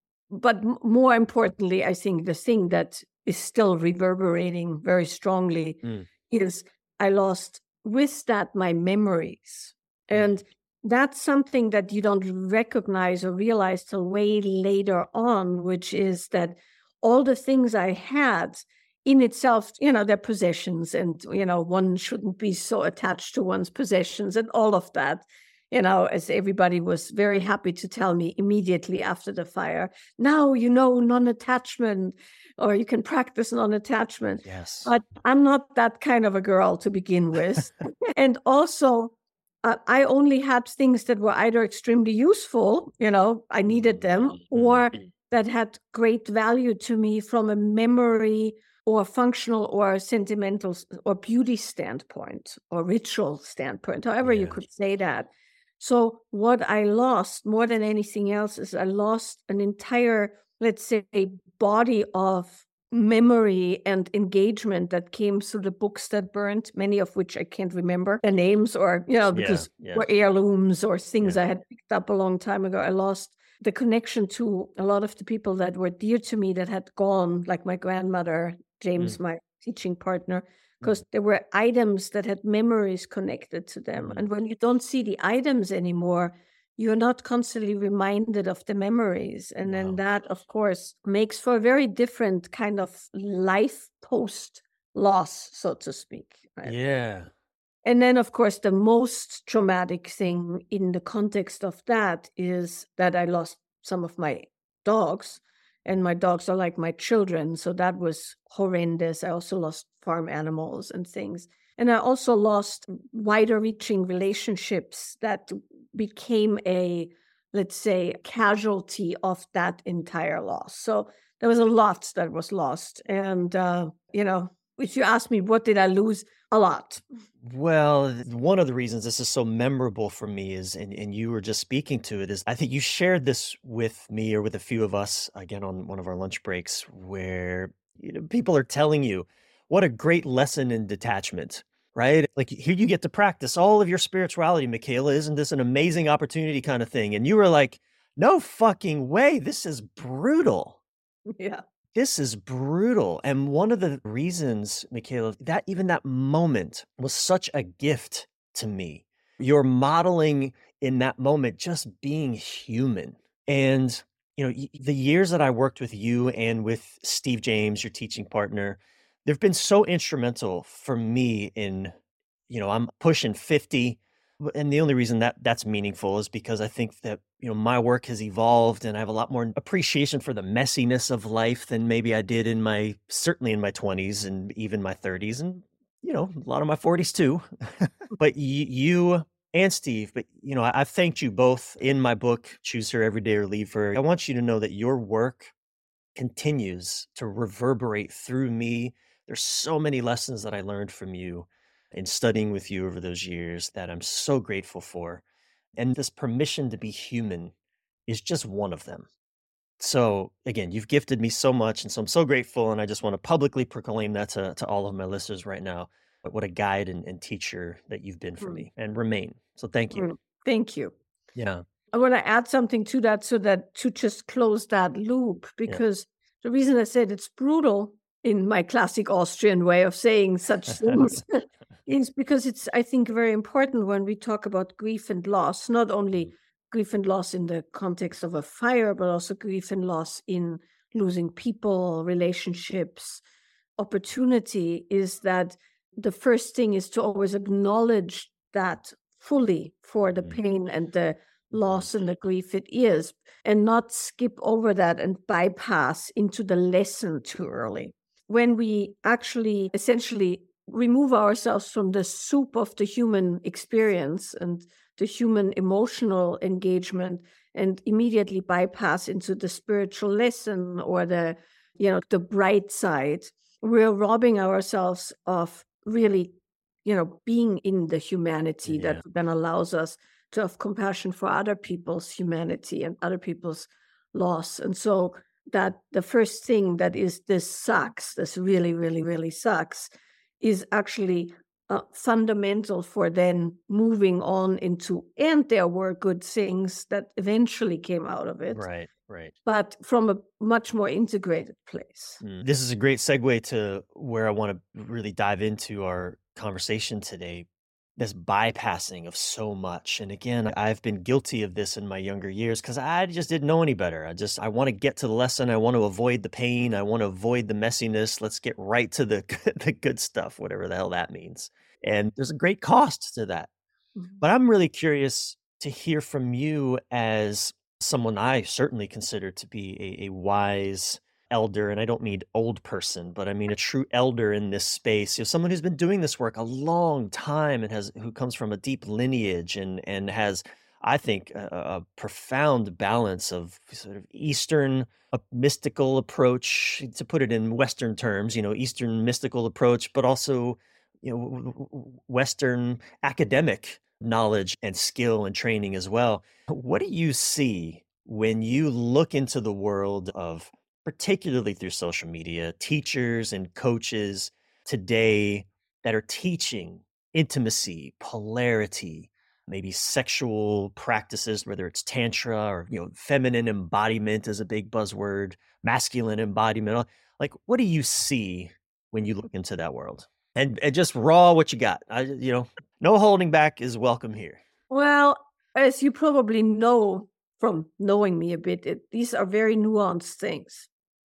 But m- more importantly, I think the thing that is still reverberating very strongly mm. is I lost with that my memories. Mm. And that's something that you don't recognize or realize till way later on, which is that all the things I had in itself, you know, their possessions, and you know, one shouldn't be so attached to one's possessions and all of that. You know, as everybody was very happy to tell me immediately after the fire. Now you know non-attachment, or you can practice non-attachment. Yes, but I'm not that kind of a girl to begin with, and also uh, I only had things that were either extremely useful, you know, I needed them, mm-hmm. or that had great value to me from a memory or functional or sentimental or beauty standpoint or ritual standpoint, however you could say that. So, what I lost more than anything else is I lost an entire, let's say, body of memory and engagement that came through the books that burned, many of which I can't remember the names or, you know, because yeah, yeah. were heirlooms or things yeah. I had picked up a long time ago. I lost the connection to a lot of the people that were dear to me that had gone, like my grandmother, James, mm. my teaching partner, because mm. there were items that had memories connected to them. Mm. And when you don't see the items anymore, you're not constantly reminded of the memories. And then wow. that, of course, makes for a very different kind of life post loss, so to speak. Right? Yeah. And then, of course, the most traumatic thing in the context of that is that I lost some of my dogs, and my dogs are like my children. So that was horrendous. I also lost farm animals and things. And I also lost wider reaching relationships that became a, let's say, casualty of that entire loss. So there was a lot that was lost. And, uh, you know, if you ask me, what did I lose? A lot. Well, one of the reasons this is so memorable for me is, and, and you were just speaking to it, is I think you shared this with me or with a few of us again on one of our lunch breaks where you know, people are telling you what a great lesson in detachment, right? Like here you get to practice all of your spirituality, Michaela. Isn't this an amazing opportunity kind of thing? And you were like, no fucking way. This is brutal. Yeah this is brutal. And one of the reasons, Michaela, that even that moment was such a gift to me. You're modeling in that moment just being human. And, you know, the years that I worked with you and with Steve James, your teaching partner, they've been so instrumental for me in, you know, I'm pushing 50 and the only reason that that's meaningful is because I think that you know my work has evolved and I have a lot more appreciation for the messiness of life than maybe I did in my certainly in my 20s and even my 30s and you know a lot of my 40s too. but y- you and Steve, but you know I, I've thanked you both in my book Choose Her Every Day or Leave Her. I want you to know that your work continues to reverberate through me. There's so many lessons that I learned from you in studying with you over those years that I'm so grateful for. And this permission to be human is just one of them. So, again, you've gifted me so much. And so I'm so grateful. And I just want to publicly proclaim that to, to all of my listeners right now. What a guide and, and teacher that you've been for mm. me and remain. So, thank you. Mm. Thank you. Yeah. I want to add something to that so that to just close that loop, because yeah. the reason I said it's brutal in my classic Austrian way of saying such things is because it's, I think, very important when we talk about grief and loss, not only mm. grief and loss in the context of a fire, but also grief and loss in losing people, relationships, opportunity, is that the first thing is to always acknowledge that fully for the mm. pain and the mm-hmm. loss and the grief it is, and not skip over that and bypass into the lesson too early. When we actually essentially remove ourselves from the soup of the human experience and the human emotional engagement and immediately bypass into the spiritual lesson or the you know the bright side we're robbing ourselves of really you know being in the humanity yeah. that then allows us to have compassion for other people's humanity and other people's loss and so that the first thing that is this sucks this really really really sucks is actually uh, fundamental for then moving on into and there were good things that eventually came out of it right right but from a much more integrated place mm. this is a great segue to where i want to really dive into our conversation today this bypassing of so much and again i've been guilty of this in my younger years because i just didn't know any better i just i want to get to the lesson i want to avoid the pain i want to avoid the messiness let's get right to the the good stuff whatever the hell that means and there's a great cost to that mm-hmm. but i'm really curious to hear from you as someone i certainly consider to be a, a wise elder, and I don't mean old person, but I mean a true elder in this space. You know, someone who's been doing this work a long time and has who comes from a deep lineage and and has, I think, a, a profound balance of sort of Eastern a mystical approach, to put it in Western terms, you know, Eastern mystical approach, but also, you know, Western academic knowledge and skill and training as well. What do you see when you look into the world of particularly through social media, teachers and coaches today that are teaching intimacy, polarity, maybe sexual practices, whether it's tantra or you know, feminine embodiment is a big buzzword, masculine embodiment. Like, what do you see when you look into that world? And, and just raw what you got. I, you know, no holding back is welcome here. Well, as you probably know from knowing me a bit, it, these are very nuanced things.